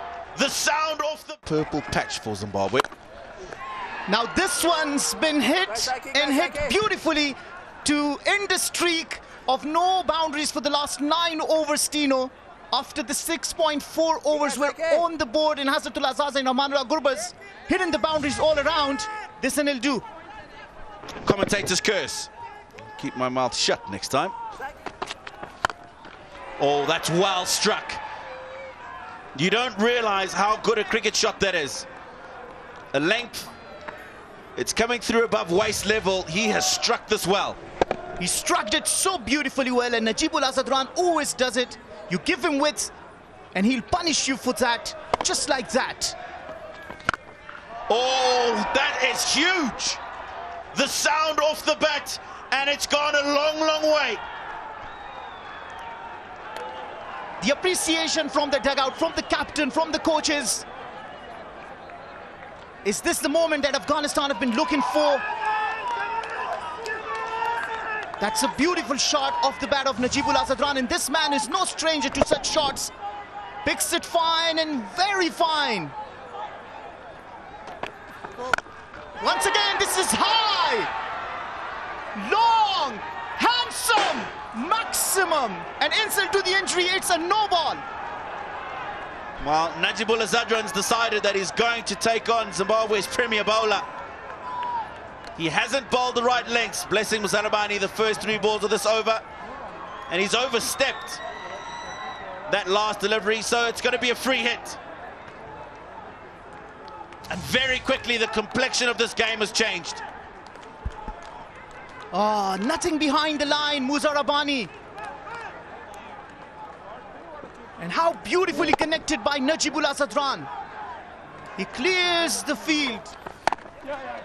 The sound of the purple patch for Zimbabwe. Now this one's been hit and hit beautifully to end the streak of no boundaries for the last nine overs, Tino. After the 6.4 overs were on the board in Hazratullah Zazai and Rahmanullah Gurbaz, hitting the boundaries all around, this and he'll do. Commentator's curse. Keep my mouth shut next time. Oh, that's well struck. You don't realize how good a cricket shot that is. A length. It's coming through above waist level. He has struck this well. He struck it so beautifully well, and Najibullah Zadran always does it. You give him width, and he'll punish you for that, just like that. Oh, that is huge. The sound off the bat, and it's gone a long, long way. The appreciation from the dugout, from the captain, from the coaches. Is this the moment that Afghanistan have been looking for? That's a beautiful shot off the bat of Najibullah Zadran, and this man is no stranger to such shots. Picks it fine and very fine. Once again, this is high, long, handsome, maximum. An insult to the injury, it's a no ball. Well, Najibullah Zadran's decided that he's going to take on Zimbabwe's premier bowler. He hasn't bowled the right lengths, Blessing Muzarabani the first three balls of this over. And he's overstepped that last delivery, so it's going to be a free hit. And very quickly, the complexion of this game has changed. Oh, nothing behind the line, Muzarabani. And how beautifully connected by Najibullah Zadran. He clears the field.